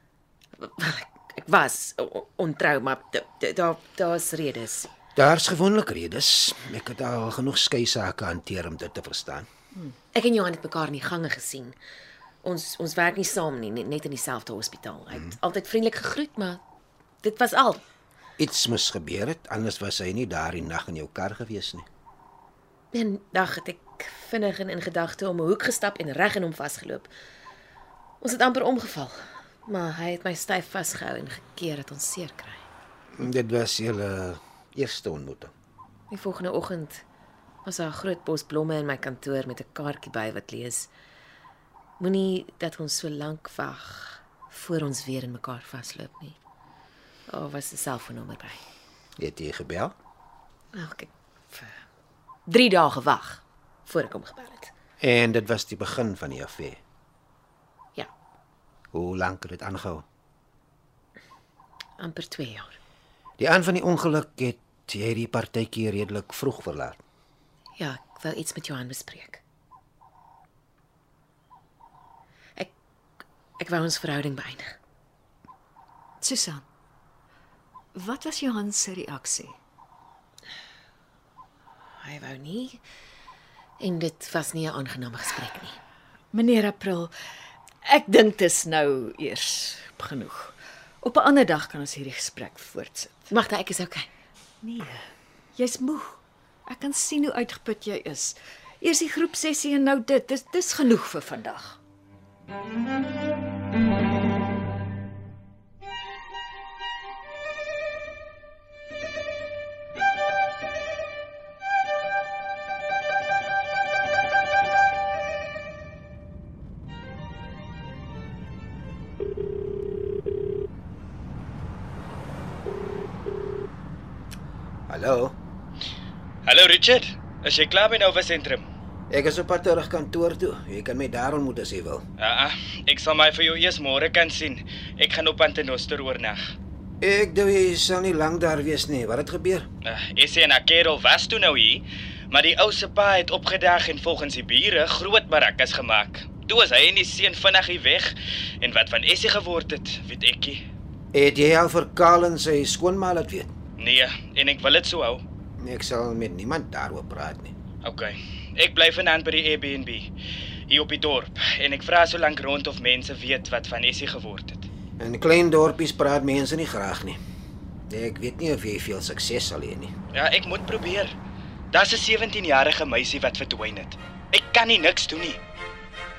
Wel, ek- Ek was o- o- ontrou, maar da- da- daar daar's redes. Daar's gewoonlik redes. Ek het al genoeg skei sake hanteer om dit te verstaan. Ek en Johan het mekaar in die gange gesien. Ons ons werk nie saam nie, net net in dieselfde hospitaal. Hy het altyd vriendelik gegroet, maar dit was al. Iets moes gebeur het, anders was hy nie daardie nag in jou kar gewees nie. En dag het ek vinnig en in gedagte om 'n hoek gestap en reg in hom vasgeloop. Ons het amper omgeval, maar hy het my styf vasgehou en gekeer dat ons seer kry. Dit was julle eerste ontmoeting. Die volgende oggend was daar 'n groot bos blomme in my kantoor met 'n kaartjie by wat lees: Moenie dat ons so lank wag voor ons weer in mekaar vasloop nie. Daar oh, was 'n selfoonnommer by. Het jy gebel? Ag, ek 3 dae gewag voor ek hom gebel het. En dit was die begin van die affair. Ja, Hoe lank het dit aangehou? amper 2 jaar. Die aan van die ongeluk het jy die partytjie redelik vroeg verlaat. Ja, ek wou iets met Johan bespreek. Ek ek wou ons verhouding beëindig. Susan. Wat was Johan se reaksie? Hy wou nie en dit was nie 'n aangename gesprek nie. Meneer April, ek dink dis nou eers genoeg. Op 'n ander dag kan ons hierdie gesprek voortsit. Magda, ek is okay. Nee. Jy's moeg. Ek kan sien hoe uitgeput jy is. Eers die groepsessie en nou dit. Dis dis genoeg vir vandag. Hallo. Hallo Richard, is jy klaar by Nova Sentrum? Ek is op pad terug kantoor toe. Jy kan my daar ontmoet as jy wil. Ah, uh, ek sal my vir jou eers môre kan sien. Ek gaan op Antenostor oornag. Ek dink jy sal nie lank daar wees nie. Wat het gebeur? Uh, Essie en Akerel was toe nou hier, maar die ou se pa het opgedag en volgens die bure groot barakas gemaak. Toe is hy en die seun vinnig hier weg en wat van Essie geword het, weet ek nie. Het jy al vir Karl en sy skoonma laat weet? Nee, en ek wil dit so hou. Ek sal met niemand daaroor praat nie. OK. Ek bly vanaand by die Airbnb hier op die dorp en ek vra so lank rond of mense weet wat van Essie geword het. In klein dorpies praat mense nie graag nie. Ek weet nie of jy veel sukses sal hê nie. Ja, ek moet probeer. Daar's 'n 17-jarige meisie wat verdwyn het. Ek kan nie niks doen nie.